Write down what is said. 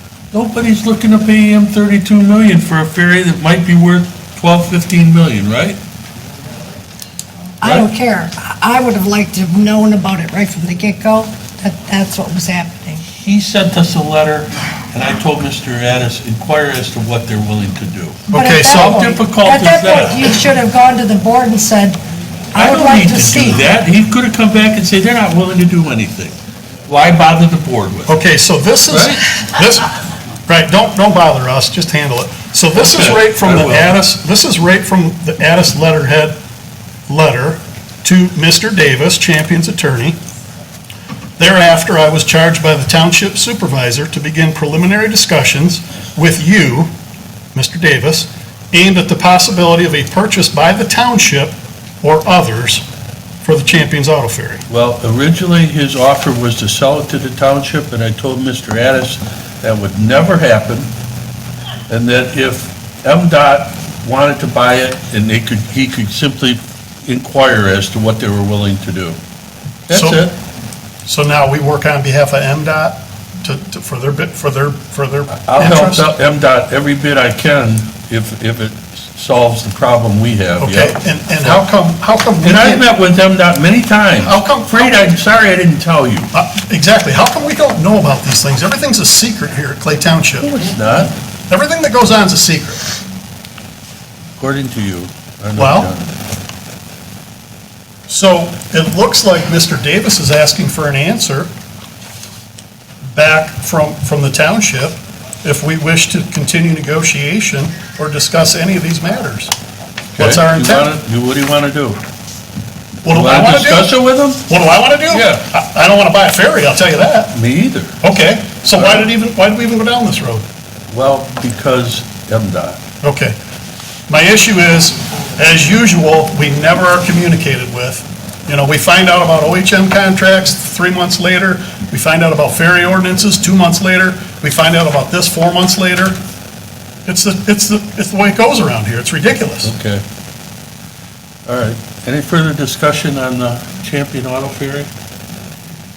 Nobody's looking to pay him 32 million for a ferry that might be worth 12, 15 million, right? I don't care. I I would have liked to have known about it right from the get-go, that that's what was happening. He sent us a letter, and I told Mr. Addis, inquire as to what they're willing to do. But at Okay, that so- point- How difficult At is that that? point, you should have gone to the board and said, I would don't like need to see. do that. He could have come back and said, they're not willing to do anything. Why bother the board with it? Okay, so this is, this, right, don't, don't bother us, just handle it. So this is Okay, right from I the will. Addis, this is right from the Addis letterhead letter to Mr. Davis, Champion's attorney. Thereafter, I was charged by the township supervisor to begin preliminary discussions with you, Mr. Davis, aimed at the possibility of a purchase by the township or others for the Champions Auto Ferry. Well, originally, his offer was to sell it to the township, and I told Mr. Addis that would never happen, and that if MDOT wanted to buy it, and they could, he could simply inquire as to what they were willing to do. That's So- it. So now we work on behalf of MDOT to, to, for their bit, for their, for their I'll help interest? out MDOT every bit I can if, if it solves the problem we have, Okay, yeah. and, and how come, how come? we And can't- I've met with MDOT many times. How come- Afraid, I'm sorry I didn't tell you. uh, Exactly, how come we don't know about these things? Everything's a secret here at Clay Township. It's not, Everything that goes on is a secret. according to you. I'm not Well, done. So it looks like Mr. Davis is asking for an answer back from, from the township if we wish to continue negotiation or discuss any of these matters. What's Okay, our you intent? wanna- you- What do you want to do? What do You I wanna want to do? Discuss it with them? What do I want to do? Yeah. I- I don't want to buy a ferry, I'll tell you that. Me either. Okay, so why did even, why did we even go down this road? Well, because MDOT. Okay. My issue is, as usual, we never are communicated with. You know, we find out about OHM contracts three months later, we find out about ferry ordinances two months later, we find out about this four months later. It's the, it's the, it's the way it goes around here, it's ridiculous. Okay. All right. Any further discussion on the Champion Auto Ferry?